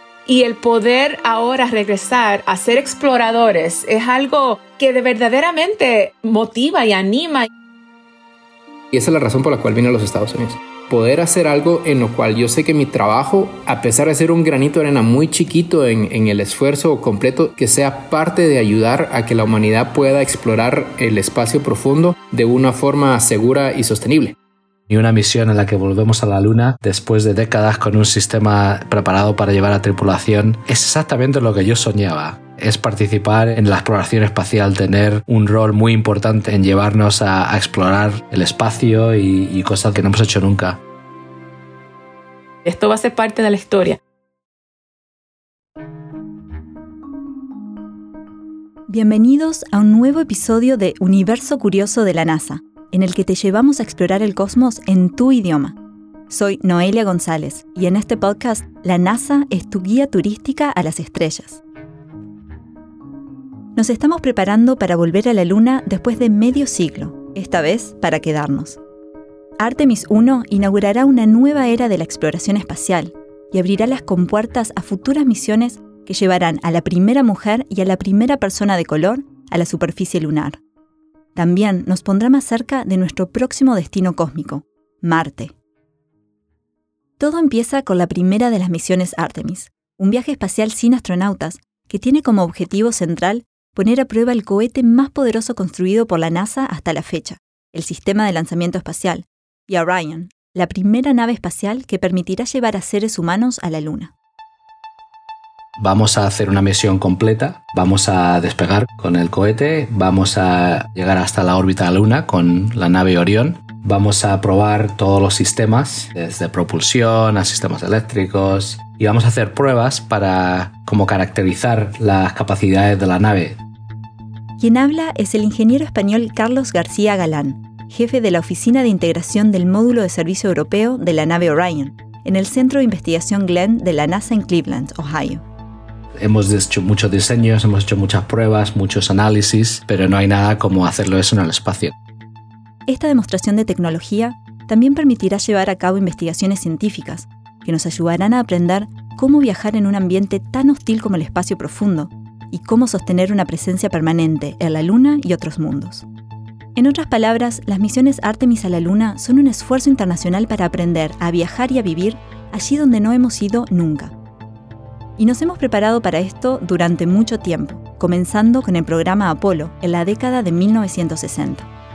Y el poder ahora regresar a ser exploradores es algo que de verdaderamente motiva y anima. Y esa es la razón por la cual vine a los Estados Unidos poder hacer algo en lo cual yo sé que mi trabajo, a pesar de ser un granito de arena muy chiquito en, el esfuerzo completo, que sea parte de ayudar a que la humanidad pueda explorar el espacio profundo de una forma segura y sostenible. Y una misión en la que volvemos a la Luna después de décadas con un sistema preparado para llevar a tripulación es exactamente lo que yo soñaba es participar en la exploración espacial, tener un rol muy importante en llevarnos a, explorar el espacio y, y cosas que no hemos hecho nunca. Esto va a ser parte de la historia. Bienvenidos a un nuevo episodio de Universo Curioso de la NASA, en el que te llevamos a explorar el cosmos en tu idioma. Soy Noelia González y en este podcast la NASA es tu guía turística a las estrellas. Nos estamos preparando para volver a la Luna después de medio siglo, esta vez para quedarnos. Artemis 1 inaugurará una nueva era de la exploración espacial y abrirá las compuertas a futuras misiones que llevarán a la primera mujer y a la primera persona de color a la superficie lunar. También nos pondrá más cerca de nuestro próximo destino cósmico, Marte. Todo empieza con la primera de las misiones Artemis, un viaje espacial sin astronautas que tiene como objetivo central poner a prueba el cohete más poderoso construido por la NASA hasta la fecha, el Sistema de Lanzamiento Espacial, y Orion, la primera nave espacial que permitirá llevar a seres humanos a la Luna. Vamos a hacer una misión completa, vamos a despegar con el cohete, vamos a llegar hasta la órbita de la Luna con la nave Orión, vamos a probar todos los sistemas, desde propulsión a sistemas eléctricos, y vamos a hacer pruebas para como caracterizar las capacidades de la nave quien habla es el ingeniero español Carlos García Galán, jefe de la Oficina de Integración del Módulo de Servicio Europeo de la nave Orion, en el Centro de Investigación Glenn de la NASA en Cleveland, Ohio. Hemos hecho muchos diseños, hemos hecho muchas pruebas, muchos análisis, pero no hay nada como hacerlo eso en el espacio. Esta demostración de tecnología también permitirá llevar a cabo investigaciones científicas que nos ayudarán a aprender cómo viajar en un ambiente tan hostil como el espacio profundo y cómo sostener una presencia permanente en la Luna y otros mundos. En otras palabras, las misiones Artemis a la Luna son un esfuerzo internacional para aprender a viajar y a vivir allí donde no hemos ido nunca. Y nos hemos preparado para esto durante mucho tiempo, comenzando con el programa Apolo en la década de 1960.